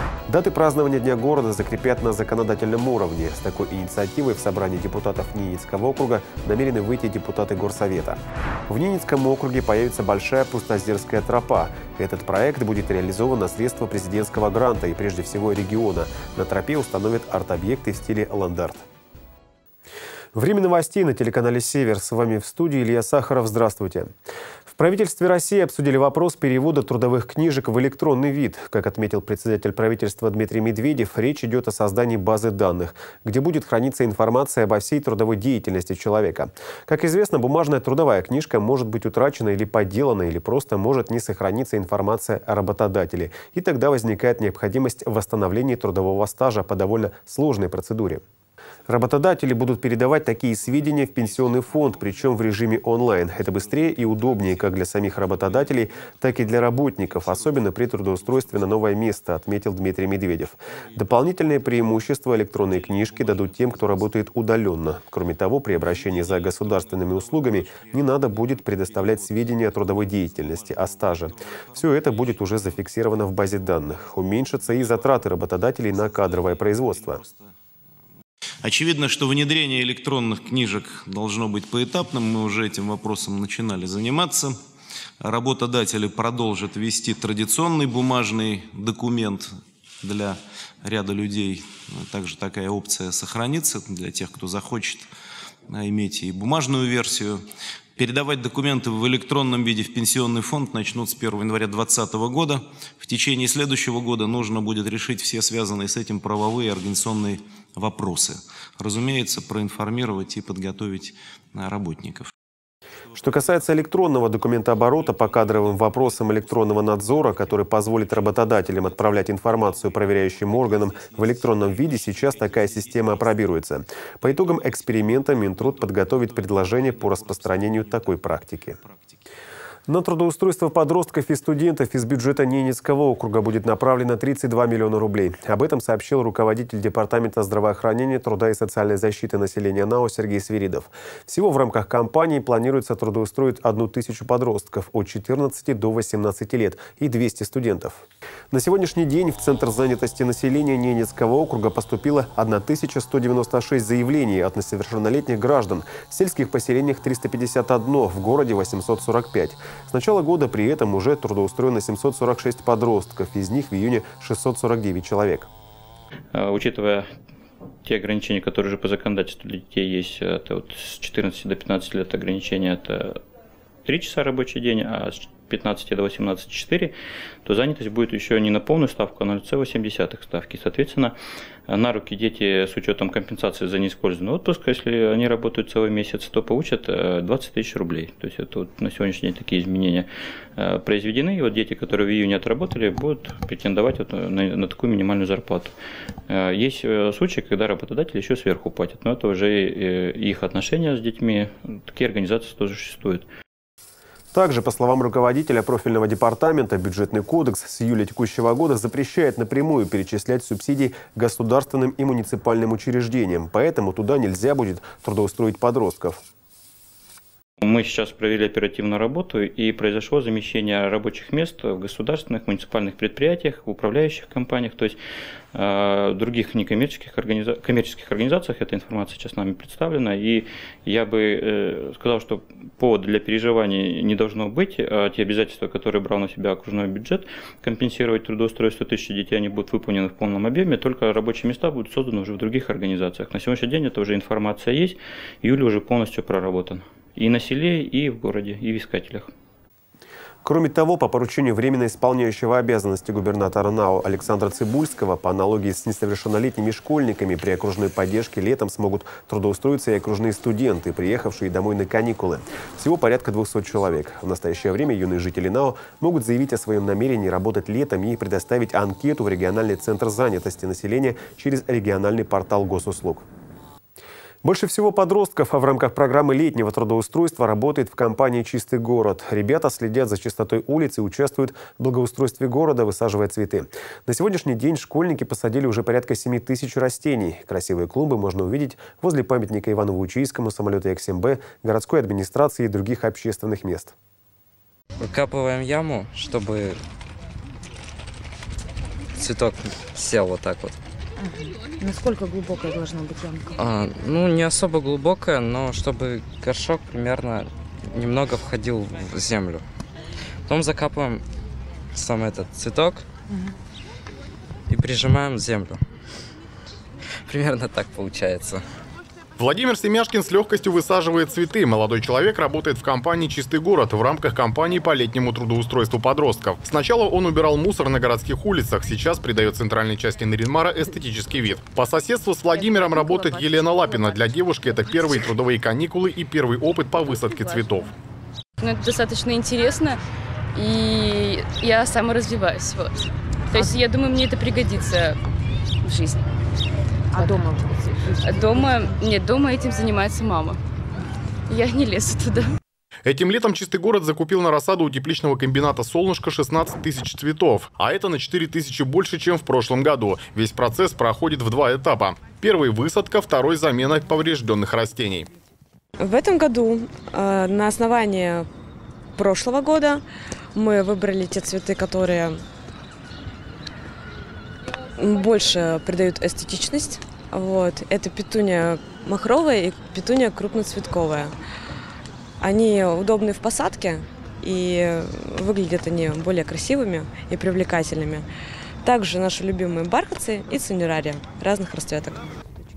Даты празднования Дня города закрепят на законодательном уровне. С такой инициативой в собрании депутатов Ненецкого округа намерены выйти депутаты Горсовета. В Ненецком округе появится большая пустозерская тропа. Этот проект будет реализован на средства президентского гранта и прежде всего региона. На тропе установят арт-объекты в стиле ландарт. Время новостей на телеканале «Север». С вами в студии Илья Сахаров. Здравствуйте. В правительстве России обсудили вопрос перевода трудовых книжек в электронный вид. Как отметил председатель правительства Дмитрий Медведев, речь идет о создании базы данных, где будет храниться информация обо всей трудовой деятельности человека. Как известно, бумажная трудовая книжка может быть утрачена или подделана, или просто может не сохраниться информация о работодателе. И тогда возникает необходимость восстановления трудового стажа по довольно сложной процедуре. Работодатели будут передавать такие сведения в пенсионный фонд, причем в режиме онлайн. Это быстрее и удобнее как для самих работодателей, так и для работников, особенно при трудоустройстве на новое место, отметил Дмитрий Медведев. Дополнительные преимущества электронной книжки дадут тем, кто работает удаленно. Кроме того, при обращении за государственными услугами не надо будет предоставлять сведения о трудовой деятельности, о стаже. Все это будет уже зафиксировано в базе данных. Уменьшатся и затраты работодателей на кадровое производство. Очевидно, что внедрение электронных книжек должно быть поэтапным. Мы уже этим вопросом начинали заниматься. Работодатели продолжат вести традиционный бумажный документ для ряда людей. Также такая опция сохранится для тех, кто захочет иметь и бумажную версию. Передавать документы в электронном виде в пенсионный фонд начнут с 1 января 2020 года. В течение следующего года нужно будет решить все связанные с этим правовые и организационные вопросы. Разумеется, проинформировать и подготовить работников. Что касается электронного документооборота по кадровым вопросам электронного надзора, который позволит работодателям отправлять информацию проверяющим органам в электронном виде, сейчас такая система опробируется. По итогам эксперимента Минтруд подготовит предложение по распространению такой практики. На трудоустройство подростков и студентов из бюджета Ненецкого округа будет направлено 32 миллиона рублей. Об этом сообщил руководитель Департамента здравоохранения, труда и социальной защиты населения НАО Сергей Свиридов. Всего в рамках кампании планируется трудоустроить одну тысячу подростков от 14 до 18 лет и 200 студентов. На сегодняшний день в Центр занятости населения Ненецкого округа поступило 1196 заявлений от несовершеннолетних граждан. В сельских поселениях 351, в городе 845. С начала года при этом уже трудоустроено 746 подростков, из них в июне 649 человек. А, учитывая те ограничения, которые уже по законодательству для детей есть, это вот с 14 до 15 лет ограничения, это 3 часа рабочий день, а с 15 до 18,4, то занятость будет еще не на полную ставку, а на 0,8 ставки. Соответственно, на руки дети с учетом компенсации за неиспользованный отпуск, если они работают целый месяц, то получат 20 э, тысяч рублей. То есть это вот на сегодняшний день такие изменения э, произведены. И вот дети, которые в июне отработали, будут претендовать вот на, на такую минимальную зарплату. Э, есть случаи, когда работодатель еще сверху платит, но это уже их отношения с детьми. Такие организации тоже существуют. Также, по словам руководителя профильного департамента, бюджетный кодекс с июля текущего года запрещает напрямую перечислять субсидии государственным и муниципальным учреждениям. Поэтому туда нельзя будет трудоустроить подростков. Мы сейчас провели оперативную работу и произошло замещение рабочих мест в государственных, муниципальных предприятиях, управляющих компаниях, то есть э, других некоммерческих организа... коммерческих организациях эта информация сейчас нами представлена. И я бы э, сказал, что повод для переживаний не должно быть. А те обязательства, которые брал на себя окружной бюджет, компенсировать трудоустройство тысячи детей, они будут выполнены в полном объеме, только рабочие места будут созданы уже в других организациях. На сегодняшний день это уже информация есть, июль уже полностью проработан и на селе, и в городе, и в искателях. Кроме того, по поручению временно исполняющего обязанности губернатора НАО Александра Цибульского, по аналогии с несовершеннолетними школьниками, при окружной поддержке летом смогут трудоустроиться и окружные студенты, приехавшие домой на каникулы. Всего порядка 200 человек. В настоящее время юные жители НАО могут заявить о своем намерении работать летом и предоставить анкету в региональный центр занятости населения через региональный портал госуслуг. Больше всего подростков в рамках программы летнего трудоустройства работает в компании «Чистый город». Ребята следят за чистотой улиц и участвуют в благоустройстве города, высаживая цветы. На сегодняшний день школьники посадили уже порядка 7 тысяч растений. Красивые клумбы можно увидеть возле памятника Ивану Вучийскому, самолета ХМБ, городской администрации и других общественных мест. Выкапываем яму, чтобы цветок сел вот так вот. Ага. Насколько глубокая должна быть ямка? А, ну, не особо глубокая, но чтобы горшок примерно немного входил в землю. Потом закапываем сам этот цветок угу. и прижимаем землю. Примерно так получается. Владимир Семяшкин с легкостью высаживает цветы. Молодой человек работает в компании «Чистый город» в рамках кампании по летнему трудоустройству подростков. Сначала он убирал мусор на городских улицах, сейчас придает центральной части Наринмара эстетический вид. По соседству с Владимиром работает Елена Лапина. Для девушки это первые трудовые каникулы и первый опыт по высадке цветов. Ну, это достаточно интересно, и я саморазвиваюсь. Вот. То есть я думаю, мне это пригодится в жизни. А дома? Дома, нет, дома этим занимается мама. Я не лезу туда. Этим летом Чистый город закупил на рассаду у тепличного комбината «Солнышко» 16 тысяч цветов. А это на 4 тысячи больше, чем в прошлом году. Весь процесс проходит в два этапа. Первый – высадка, второй – замена поврежденных растений. В этом году э, на основании прошлого года мы выбрали те цветы, которые больше придают эстетичность. Вот. Это петуния махровая и петуния крупноцветковая. Они удобны в посадке и выглядят они более красивыми и привлекательными. Также наши любимые бархатцы и цинерария разных расцветок.